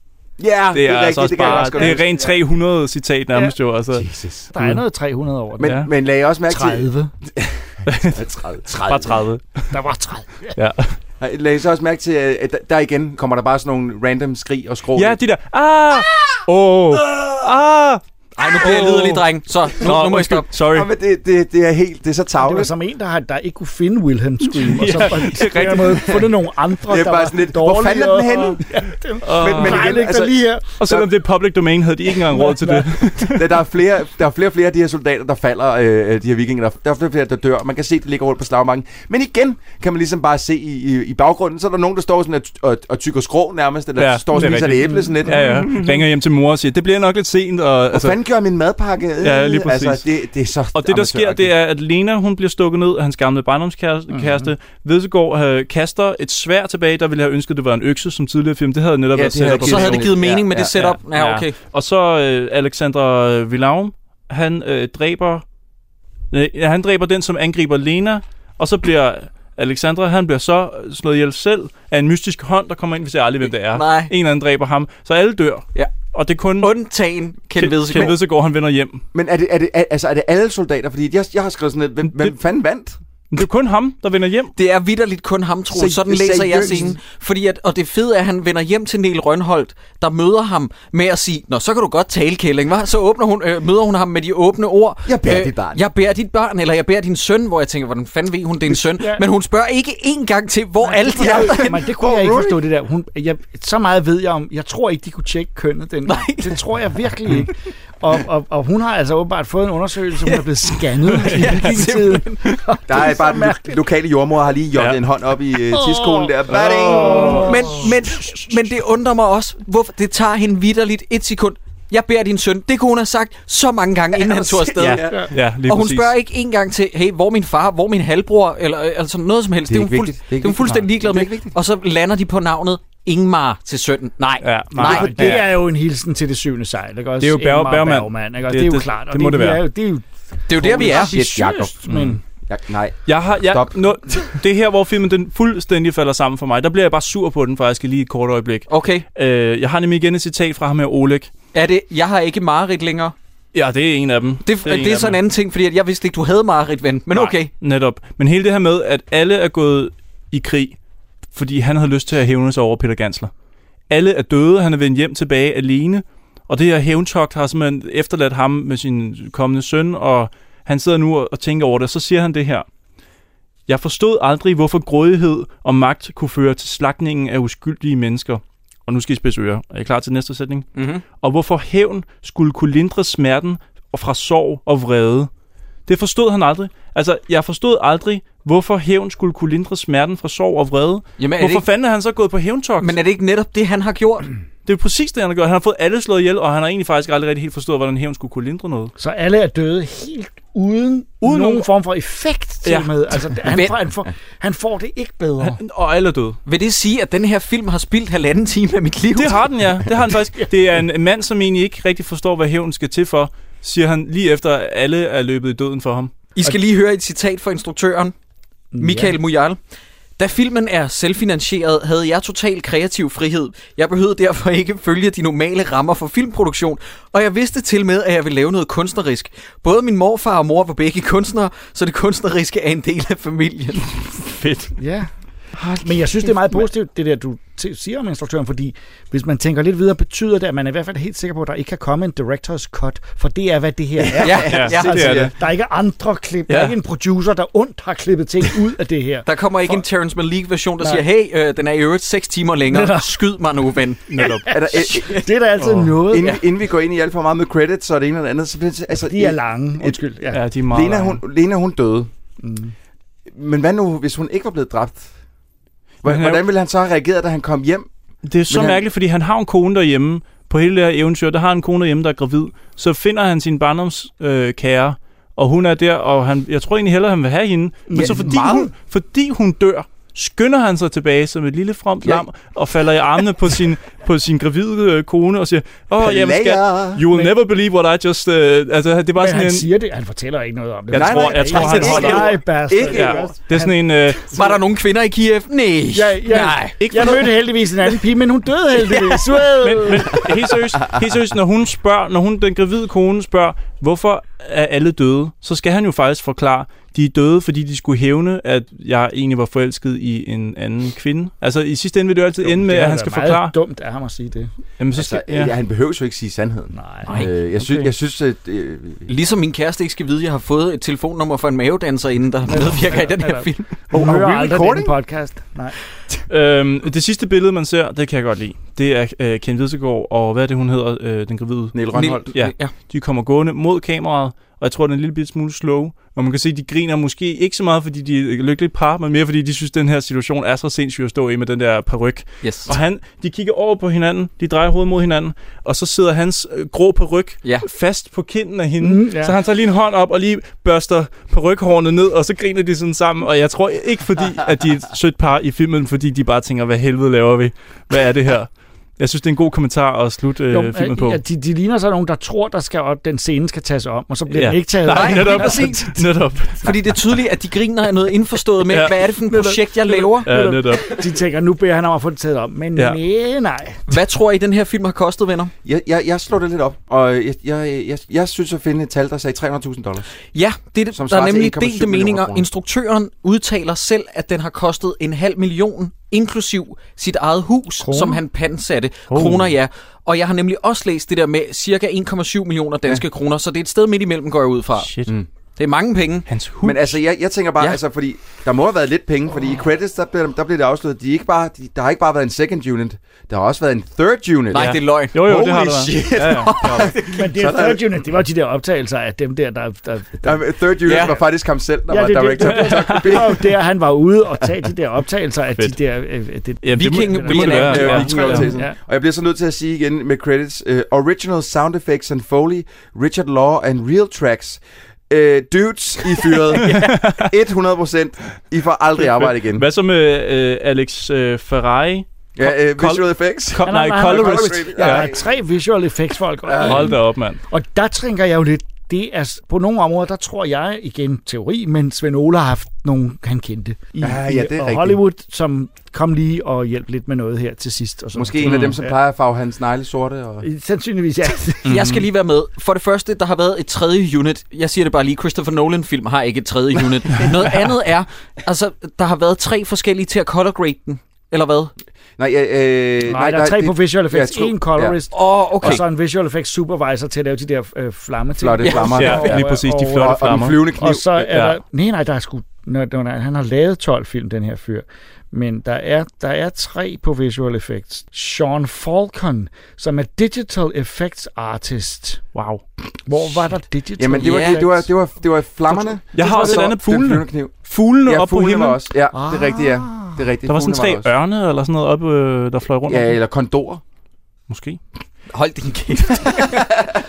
Ja, det er, det er altså rigtigt, også det kan jeg bare, også godt det er huske. rent 300 citat nærmest jo. Altså. Der er noget 300 over det. Men, Ja. ja. men lagde jeg også mærke til... 30. 30. Bare 30. Der var 30. Ja. Jeg lagde så også mærke til, at der- der igen kommer der bare sådan nogle random skrig og skrål. Ja, de der, ah, åh, ah. Ej, nu bliver jeg liderlig, dreng. Så, nu, nu Nå, må jeg undskyld. stoppe. Sorry. Nå, men det, det, det er helt, det er så Det var tavlet. som en, der, har, der ikke kunne finde Wilhelm Scream, og så Ja, på en det er eller anden rigtigt. måde fundet nogle andre, Det der er bare var sådan lidt, hvor dårligere. fanden er den henne? Og, men, men, nej, igen, altså, lige her. Og selvom det er public domain, havde de ikke engang råd til det. Der, der, er flere, der er flere og flere af de her soldater, der falder, øh, de her vikinger. Der, der er flere og flere, der dør. Man kan se, at de ligger rundt på slagmarken. Men igen kan man ligesom bare se i, i, i baggrunden, så er der nogen, der står sådan og, og, og tykker skrå nærmest, eller Ja, ja, står og det er spiser et rigtigt. æble sådan lidt. Ja, ja. Ringer hjem til mor og siger, det bliver nok lidt sent. Og, Altså, altså, fanden gør min madpakke? Øh, Ja, lige præcis. Altså, det, det er så og det, der sker, det amatøragtigt. er, at Lena, hun bliver stukket ned af hans gamle Mhm. barndomskæreste. Mm-hmm. Vedtegård øh, kaster et svær tilbage, der ville have ønsket, det var en økse, som tidligere film. Det havde netop Ja, været det havde setup givet og Så havde show. det givet mening Ja, med det ja, setup. Ja, okay. Og så øh, Alexandra øh, Villaum, han øh, dræber øh, ja, han dræber den, som angriber Lena, og så bliver Alexandra, han bliver så øh, slået ihjel selv af en mystisk hånd, der kommer ind, hvis jeg aldrig ved, hvem det er. Nej. En eller anden dræber ham, så alle dør. Ja. Og det er kun Undtagen Ken Ken Vedsegaard. Vedsegaard, han vender hjem. Men er det, er, det, er, altså, er det alle soldater? Fordi jeg, jeg har skrevet sådan lidt, hvem, hvem fanden vandt? Men det er kun ham, der vender hjem. Det er vidderligt kun ham, tror Seri- Sådan læser jeg seriøst? scenen. Fordi at, og det fede er, at han vender hjem til Niel Rønholdt, der møder ham med at sige, Nå, så kan du godt tale, Kælling, hva? Så åbner hun, øh, møder hun ham med de åbne ord. Øh, Jeg bærer dit barn. Jeg bærer dit barn, eller jeg bærer din søn, hvor jeg tænker, hvordan fanden ved hun, det er en søn. Ja. Men hun spørger ikke én gang til, hvor alle de andre... Men det kunne jeg ikke forstå, det der. Hun, jeg, så meget ved jeg om, jeg tror ikke, de kunne tjekke kønnet den gang. Det tror jeg virkelig ikke. Og, og, og hun har altså åbenbart fået en undersøgelse, hun er blevet scannet i vikingetiden. Der er, bare den lokale jordmor har lige jottet ja. en hånd op i øh, tidskolen der. Oh. Men, men, men det undrer mig også, hvorfor det tager hende vidderligt et sekund. Jeg bærer din søn. Det kunne hun have sagt så mange gange, inden han tog altså, afsted. Ja, ja, ja lige og hun præcis. spørger ikke engang til, hey, hvor er min far, hvor er min halvbror, eller øh, altså noget som helst. Det er hun ikke fuld- vigtigt. Det er det er ikke hun fuldstændig ligeglad med. vigtigt. Nej, det er ikke vigtigt. Og så lander de på navnet Ingmar til sønnen. Nej, Ja, nej, nej. det Det er jo en hilsen til det syvende sejl, ikke også? Det er jo Berg- Ingmar Bergman. Bergman, ikke også? Det, det er jo det- klart. og det må det vi være. Er jo, det er jo Det er jo der, vi er. Shit, Jacob. men Ja, nej. Mm. Jeg har, jeg, Stop. no, det er her, hvor filmen den fuldstændig falder sammen for mig. Der bliver jeg bare sur på den faktisk i lige et kort øjeblik. Okay, Øh, jeg har nemlig igen et citat fra ham her, Oleg. er det, jeg har ikke mareridt længere. Ja, det er en af dem. Det, det, en det er af sådan en dem. anden ting, fordi at jeg vidste ikke, du havde mareridt, ven. Men Nej, okay. Netop. Men hele det her med, at alle er gået i krig, fordi han havde lyst til at hævne sig over Peter Gansler. Alle er døde, han er vendt hjem tilbage alene, og det her hævntogt har simpelthen efterladt ham med sin kommende søn, og han sidder nu og og tænker over det, og så siger han det her. Jeg forstod aldrig, hvorfor grådighed og magt kunne føre til slagtningen af uskyldige mennesker. Og nu skal I spidse ører. Er I klar til næste sætning? Mhm. Og hvorfor hævn skulle kunne lindre smerten og fra sorg og vrede. Det forstod han aldrig. Altså, jeg forstod aldrig, hvorfor hævn skulle kunne lindre smerten fra sorg og vrede. Jamen, er det hvorfor ikke- fanden er han så gået på hævntogt? Men er det ikke netop det, han har gjort? Det er præcis det, han har gjort. Han har fået alle slået ihjel, og han har egentlig faktisk aldrig rigtig helt forstået, hvordan hævn skulle kunne lindre noget. Så alle er døde helt uden, uden nogen form for effekt til ja. Ja. med. Altså, han, Men- får, han, får, han får det ikke bedre. Han- Og alle er døde. Vil det sige, at den her film har spildt halvanden time af mit liv? Det har den, ja. Det har den faktisk. Det er en en mand, som egentlig ikke rigtig forstår, hvad hævn skal til for, siger han lige efter, at alle er løbet i døden for ham. I skal lige høre et citat fra instruktøren, Michael Ja. Mujal. Da filmen er selvfinansieret, havde jeg total kreativ frihed. Jeg behøvede derfor ikke følge de normale rammer for filmproduktion, og jeg vidste til med, at jeg ville lave noget kunstnerisk. Både min morfar og mor var begge kunstnere, så det kunstneriske er en del af familien. Fedt. Ja. Men jeg synes, det er meget positivt, det der, du t- siger om instruktøren, fordi hvis man tænker lidt videre, betyder det, at man er i hvert fald helt sikker på, at der ikke kan komme en director's cut, for det er, hvad det her er. Altså, Ja, ja, altså, ja, det er det. Der er ikke andre klip, ja. der er Ja. ikke en producer, der ondt har klippet ting ud af det her. Der kommer ikke en Terrence Malick-version, der Nej. siger, hey, øh, den er i øvrigt 6 timer Netop. længere. Skyd mig nu, ven. Netop. Er der, øh, det er der altid oh. noget. Inden, ja. inden vi går ind i alt for meget med credits og det ene og det andet, så bliver det, altså, De er lange. Undskyld. Ja. Ja, de er meget Lena, lange. hun, Lena, hun døde. Mm. Men hvad nu, hvis hun ikke var blevet dræbt? Men Hvordan, han er jo- hvordan ville han så have reageret, da han kom hjem? Det er så Men han- mærkeligt, fordi han har en kone derhjemme. På hele det her eventyr, der har en kone derhjemme, der er gravid. Så finder han sin barndomskære, øh, kære, og hun er der, og han, jeg tror egentlig hellere, han vil have hende. Men Ja, så fordi meget. hun, fordi hun dør, skynder han sig tilbage som et lille fromt lam, og falder i armene på sin, på sin gravide øh, kone og siger, Åh, oh, jamen skat, Palea." you will never believe what I just... Øh, altså, det var Men sådan han en... siger det, han fortæller ikke noget om det. Jeg tror, jeg tror, han holder. Nej, bastard. ja, det er sådan en... Øh, Var der nogen kvinder i Kiev? Nej. Ja, ja. Nej. Ikke jeg mødte heldigvis en anden pige, men hun døde heldigvis. men, men helt seriøst, helt seriøst, når hun spørger, når hun, den gravide kone spørger, hvorfor er alle døde, så skal han jo faktisk forklare, de er døde, fordi de skulle hævne, at jeg egentlig var forelsket i en anden kvinde. Altså, i sidste ende vil det jo altid jo, ende med, at han skal Det er da forklare. meget dumt af ham at sige det. Jamen, så Altså, skal, ja. ja. Han behøver jo ikke sige sandheden. Nej. Øh, jeg, synes, Okay. jeg synes, at... Øh, Ligesom min kæreste ikke skal vide, at jeg har fået et telefonnummer fra en mavedanser, inden der medvirker i den her film. Hun are hører we aldrig recording? den podcast. Nej. Øhm, det sidste billede, man ser, det kan jeg godt lide. Det er øh, Ken Vidsegaard og hvad er det, hun hedder, øh, den gravide? Niel Rønholdt. Ja. ja. ja. De kommer gående mod kameraet, og jeg tror, den er en lille bit smule slow. Og man kan se, de griner måske ikke så meget, fordi de er et lykkeligt par, men mere fordi de synes, den her situation er så sindssyg at stå i med den der peruk. Yes. Og han, de kigger over på hinanden, de drejer hovedet mod hinanden, og så sidder hans øh, grå peruk Ja. fast på kinden af hende. Mm, Mm, ja. ja. Så han tager lige en hånd op og lige børster perukhårene ned, og så griner de sådan sammen. Og jeg tror ikke, fordi at de er et sødt par i filmen, fordi de bare tænker, hvad helvede laver vi? Hvad er det her? Jeg synes, det er en god kommentar at slutte øh, Jo, filmen på. Ja, de, de ligner så nogen, der tror, der skal op, den scene skal tages om, og så bliver ja. Ja. den ikke taget Nej, om. netop. Præcis. Netop. Fordi det er tydeligt, at de griner af noget indforstået med, ja. Ja. hvad er det for et projekt, jeg laver? Ja, netop. De tænker, nu beder han om at få det taget om, men ja. Ja. nej, nej. Hvad tror I, den her film har kostet, venner? jeg, jeg, jeg slår det lidt op, og jeg, jeg, jeg, jeg synes at finde et tal, der sagde 300.000 dollars. Ja, det, er- Som der er svarer til nemlig 1,7 delte millioner meninger. kroner. Instruktøren udtaler selv, at den har kostet en halv million, inklusiv sit eget hus, kroner? som han pansatte. Oh. Kroner, ja. Og jeg har nemlig også læst det der med cirka 1,7 millioner danske ja. kroner, så det er et sted midt imellem, går jeg ud fra. Mm. Shit. Det er mange penge. Hans hus. Men altså, jeg, jeg tænker bare, Ja. ja. altså, fordi der må have været lidt penge, fordi i credits, der bliver, der bliver det afsløret, de er ikke bare, de, der har ikke bare været en second unit, der har også været en third unit. Nej, det er løgn. Jo, jo, Holy det har du været. shit. Ja, ja. Men det Så er er der- third unit, det var de der optagelser af dem der, der... der, der. Nej, men Third unit Ja. var faktisk ham selv, der Ja, var det er det. director. Det var jo der, han var ude og tage de der optagelser af de der... Øh, det, Ja, det må, Viking- det må det Vietnam- være. Øh, Ja. Viking Optagelsen. Ja. Og jeg bliver så nødt til at sige igen med credits. Uh, original sound effects and foley, Richard Law and real tracks. Uh, dudes, I fyrede 100 procent. I får aldrig arbejde igen. Hvad så med øh, Alex øh, Ferrari? Ja, uh, Kol- visual effects. Kom, nej, han- colorist. colorist. Ja, der Ja. er tre visual effects folk. Og, Hold da op, mand. og der tænker jeg jo lidt, det er, s- på nogle områder, der tror jeg, igen teori, men Sven Ole har haft nogen, han kendte i, Ja, ja, det i- er og rigtigt. Hollywood, som kom lige og hjalp lidt med noget her til sidst. Og sådan. Måske en af dem, som Øh, plejer at farve hans negle sorte. Og... Sandsynligvis, ja. Mm-hmm. Jeg skal lige være med. For det første, der har været et tredje unit. Jeg siger det bare lige, Christopher Nolan-film har ikke et tredje unit. Noget andet er, altså, der har været tre forskellige til at color grade den. Eller hvad? Nej, øh, nej, Nej, der er tre det- på visual effects, to- en colorist, Åh, oh, okay. og så en visual effects supervisor til at lave de der øh, flamme til. Flotte flammer. Ja, lige præcis. De flotte Og, og den flammer. flyvende kniv. øh, Og så er Ja. der... Nej, nej, der er sgu... Nå, nå, nej, han har lavet 12 film, den her fyr. Men der er, der er tre på visual effects. Sean Falcon, som er digital effects artist. Wow. Hvor var der digital Jamen, det var, Ja. det, det, var, det, var, det var flammerne. Jeg har også et andet Den fuglene. flyvende kniv. Fuglene Ja, op på fuglene var himlen. også. Ja, det er rigtigt, ja. Det er rigtigt. Der var sådan Fuglene tre også. ørne eller sådan noget op, øh, der fløj rundt. Ja, om. eller kondorer. Måske. Hold din kæft.